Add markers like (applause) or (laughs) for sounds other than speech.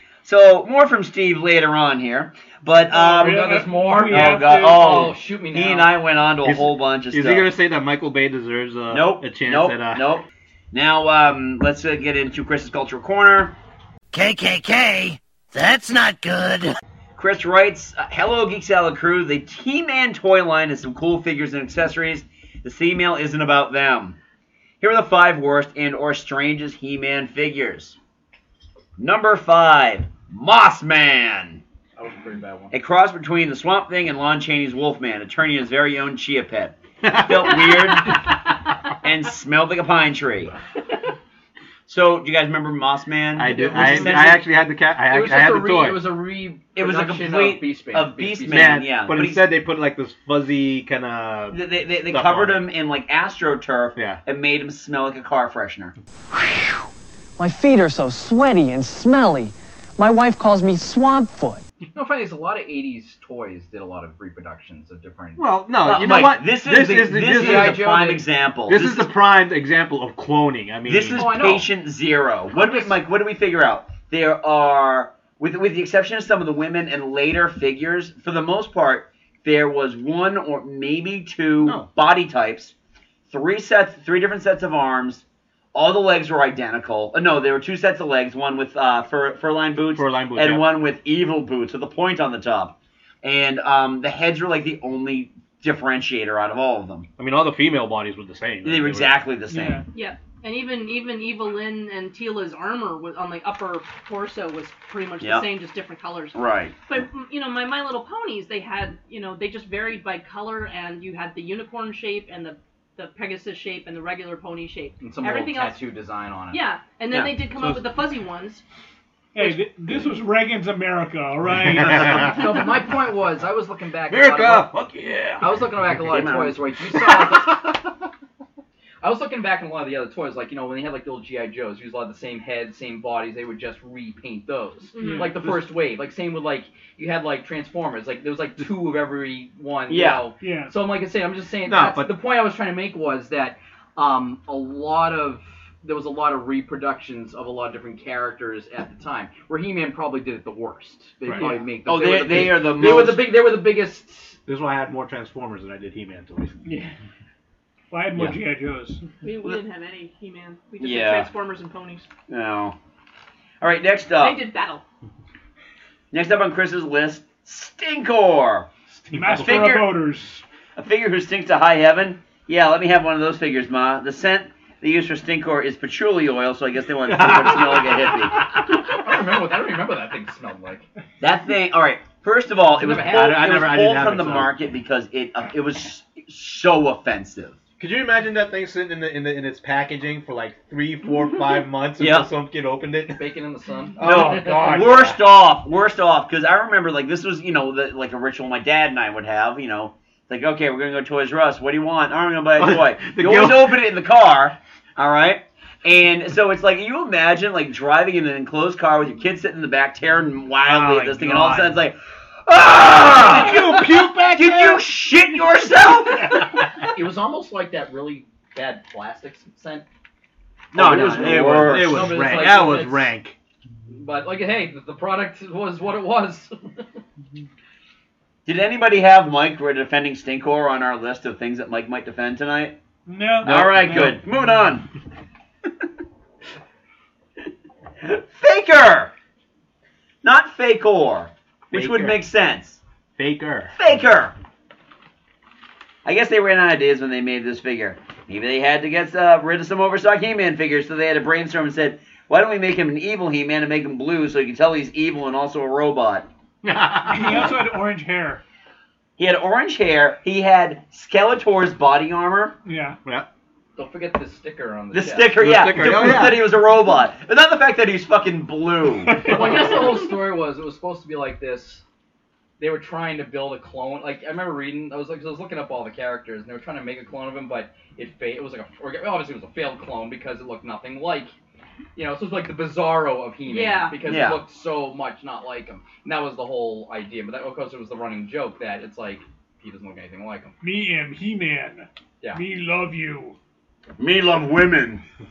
So more from Steve later on here, but um, Oh, No, really? there's more. We have oh god, to- oh, Oh, shoot me now. he and I went on to a Is- whole bunch of Is stuff. he gonna say that Michael Bay deserves a, nope, a chance nope, at uh, (laughs) nope. Now um, let's uh, get into Chris's cultural corner. KKK? That's not good. Chris writes, uh, "Hello, Geek Salad crew. The T-Man toy line has some cool figures and accessories. This email isn't about them. Here are the five worst and/or strangest He-Man figures. Number five, Moss Man." That was a pretty bad one. A cross between the Swamp Thing and Lon Chaney's Wolfman, a Eternia's very own Chia Pet. Felt weird and smelled like a pine tree. So, do you guys remember Moss Man? I do. It was I, essentially- I actually had the cat. I, It act- was I just had a the re- toy. It was a re. It was a reproduction complete- of Beastman. of Beastman. Man, yeah, but but instead they put like this fuzzy kind of. They, they, they Stuff covered on him in like AstroTurf Yeah. and made him smell like a car freshener. My feet are so sweaty and smelly. My wife calls me Swamp Foot. You know, funny is a lot of '80s toys did a lot of reproductions of different. Well, no, Well, you know Mike, what? This is the, the- this this is G.I. the Joe prime did- example. This is the prime example of cloning. I mean, This is Oh, I know. patient zero. What did we, Mike? What did we figure out? There are, with with the exception of some of the women and later figures, for the most part, there was one or maybe two No. body types, three sets, three different sets of arms. All the legs were identical. Uh, No, there were two sets of legs. One with uh, fur fur-lined boots, Fur-lined boots, and yeah. one with evil boots with a point on the top. And um, the heads were like the only differentiator out of all of them. I mean, all the female bodies were the same. They were exactly the same. Yeah. Yeah, and even even Evelyn and Tila's armor was on the upper torso was pretty much Yeah. the same, just different colors. Right. But you know, my My Little Ponies, they had you know they just varied by color, and you had the unicorn shape and the the Pegasus shape and the regular pony shape. And some Everything little else, tattoo design on it. yeah. And then Yeah. they did come So up with the fuzzy ones. Hey, th- this was Reagan's America, (laughs) all right? (laughs) (laughs) No, but my point was, I was looking back. at a lot of America, fuck yeah! I was looking back at a lot of Came out. toys. Like (laughs) you saw. I was looking back at a lot of the other toys, like you know when they had like the old GI Joes, used a lot of the same heads, same bodies. They would just repaint those, Mhm. like the first wave. Like same with like you had like Transformers, like there was like two of every one. you Yeah. know. Yeah. So I'm like I say, I'm just saying. No, that's- but- the point I was trying to make was that um, a lot of there was a lot of reproductions of a lot of different characters at the time. Where He-Man probably did it the worst. They Right. probably make. The, Oh, they, were the they big- are the They were the most big. They were the biggest. This is why I had more Transformers than I did He-Man toys. yeah. Well, I had more GI Yeah. Joes. We, we didn't have any He-Man. We just Yeah. had Transformers and ponies. No. All right, next up. They did battle. Next up on Chris's list, Stinkor, Master Finger- of Odors. a figure who stinks to high heaven. Yeah, let me have one of those figures, Ma. The scent they use for Stinkor is patchouli oil, so I guess they want to smell like a (laughs) hippie. I don't remember. what- I don't remember what that thing smelled like. That thing. All right. First of all, it was Never pulled, had it. I it was never- I didn't pulled have from it, the so. market because it uh, it was so offensive. Could you imagine that thing sitting in the, in, the, in its packaging for like three, four, five months Yeah. until some kid opened it? Bacon in the sun. Oh, God. Worst off, worst off, because I remember like this was you know the, like a ritual my dad and I would have. You know, like okay, we're gonna go to Toys R Us. What do you want? "Oh, I'm gonna buy a toy. (laughs) The you always guilt. open it in the car. All right. And so it's like you imagine like driving in an enclosed car with your kid sitting in the back tearing wildly Oh, at my this thing, and all of a God. sudden it's like, ah! Did you puke back Did there? you shit (laughs) yourself? (laughs) It was almost like that really bad plastic scent. no, (laughs) Oh, it no, was no, it it was was- It was No, but it's rank. like- that was it's- rank. But like, hey, the, the product was what it was. Did anybody have Mike for defending Stinkor on our list of things that Mike might defend tonight? No. All right, no. good. Moving on. (laughs) Faker, not fakor, which would Faker. make sense. (laughs) Faker. Faker. I guess they ran out of ideas when they made this figure. Maybe they had to get uh, rid of some overstock He-Man figures, so they had a brainstorm and said, "Why don't we make him an evil He-Man and make him blue, so you can tell he's evil and also a robot?" And he also had orange hair. He had orange hair. He had Skeletor's body armor. Yeah. yeah. Don't forget the sticker on the. The chest. sticker, The yeah, sticker, to oh, prove yeah. that he was a robot, but not the fact that he's fucking blue. Well, I guess the whole story was it was supposed to be like this. They were trying to build a clone. Like I remember reading, I was like, I was looking up all the characters, and they were trying to make a clone of him, but it failed. It was like a or- obviously it was a failed clone because it looked nothing like. You know, this was like the Bizarro of He-Man Yeah. because Yeah. it looked so much not like him, and that was the whole idea. But that, of course, it was the running joke that it's like he doesn't look anything like him. Me am He Man. Yeah. Me love you. (laughs) Me love women.